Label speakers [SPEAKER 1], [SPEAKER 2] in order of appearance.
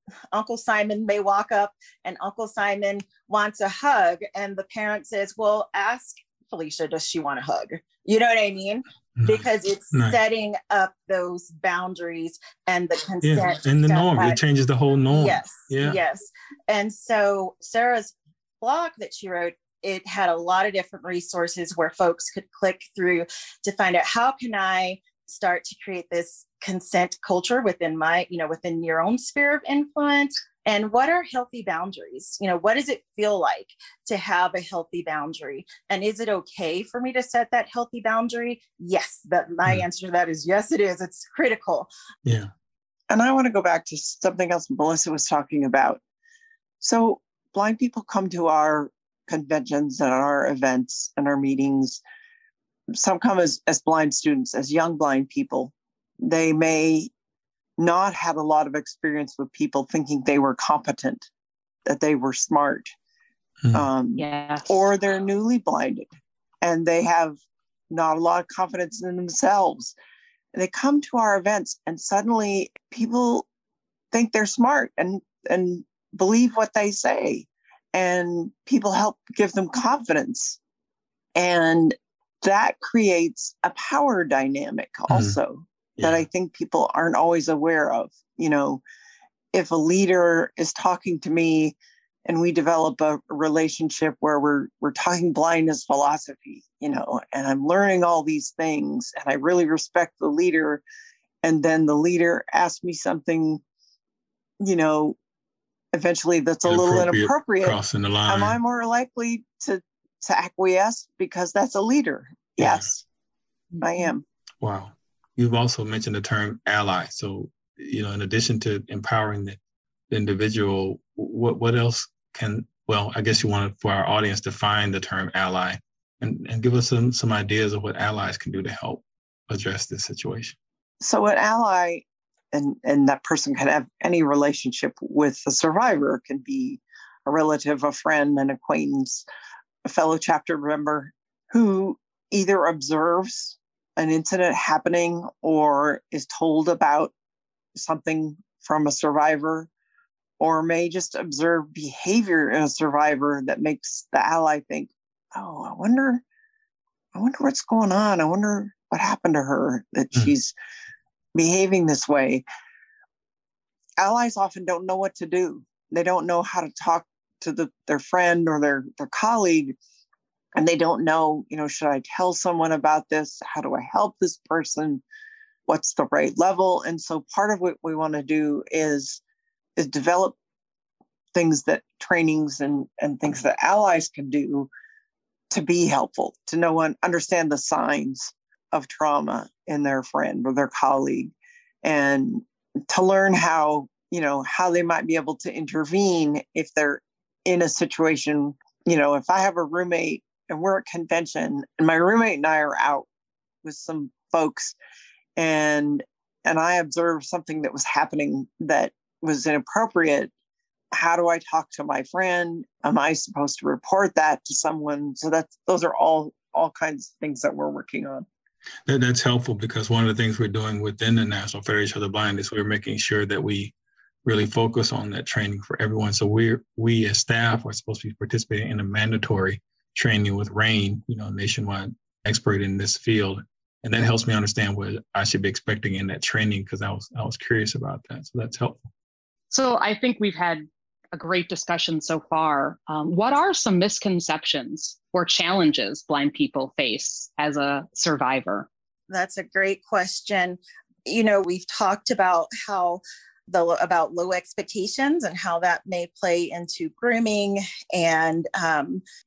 [SPEAKER 1] Uncle Simon may walk up and Uncle Simon wants a hug, and the parent says, Well, ask Felicia, does she want a hug? You know what I mean? because it's setting up those boundaries and the consent
[SPEAKER 2] yeah. and the norm it changes the whole norm
[SPEAKER 1] yes yeah. yes and so sarah's blog that she wrote it had a lot of different resources where folks could click through to find out how can i start to create this consent culture within my you know within your own sphere of influence? And what are healthy boundaries? You know what does it feel like to have a healthy boundary? And is it okay for me to set that healthy boundary? Yes that my mm. answer to that is yes it is. It's critical.
[SPEAKER 2] Yeah.
[SPEAKER 3] And i want to go back to something else melissa was talking about. So blind people come to our conventions and our events and our meetings some come as, as blind students as young blind people they may not have a lot of experience with people thinking they were competent, that they were smart.
[SPEAKER 4] Mm. Um, yes.
[SPEAKER 3] Or they're newly blinded and they have not a lot of confidence in themselves. And they come to our events and suddenly people think they're smart and, and believe what they say. And people help give them confidence. And that creates a power dynamic hmm. also yeah. that I think people aren't always aware of. You know, if a leader is talking to me and we develop a relationship where we're we're talking blindness philosophy, you know, and I'm learning all these things and I really respect the leader and then the leader asks me something you know eventually that's a little inappropriate
[SPEAKER 2] crossing the line
[SPEAKER 3] am i more likely to to acquiesce because that's a leader yeah. yes i mm-hmm. am
[SPEAKER 2] wow You've also mentioned the term ally. So, you know, in addition to empowering the, the individual, what what else can well, I guess you wanted for our audience to find the term ally and, and give us some some ideas of what allies can do to help address this situation.
[SPEAKER 3] So an ally and and that person can have any relationship with the survivor, it can be a relative, a friend, an acquaintance, a fellow chapter member who either observes an incident happening or is told about something from a survivor or may just observe behavior in a survivor that makes the ally think oh i wonder i wonder what's going on. I wonder what happened to her that mm. she's behaving this way. Allies often don't know what to do. They don't know how to talk to the, their friend or their, their colleague and they don't know, you know, should I tell someone about this? How do I help this person? What's the right level? And so part of what we want to do is is develop things that trainings and and things that allies can do to be helpful, to know and understand the signs of trauma in their friend or their colleague and to learn how, you know, how they might be able to intervene if they're in a situation, you know, if I have a roommate and we're at convention and my roommate and I are out with some folks and and I observed something that was happening that was inappropriate. How do I talk to my friend? Am I supposed to report that to someone? So that's those are all all kinds of things that we're working on.
[SPEAKER 2] That, that's helpful because one of the things we're doing within the National Federation of the Blind is we're making sure that we really focus on that training for everyone. So we're we as staff are supposed to be participating in a mandatory training with RAINN, you know, nationwide expert in this field. And that helps me understand what I should be expecting in that training because I was I was curious about that. So that's helpful.
[SPEAKER 4] So I think we've had a great discussion so far. Um, what are some misconceptions or challenges blind people face as a survivor?
[SPEAKER 1] That's a great question. You know, we've talked about how the about low expectations and how that may play into grooming and um,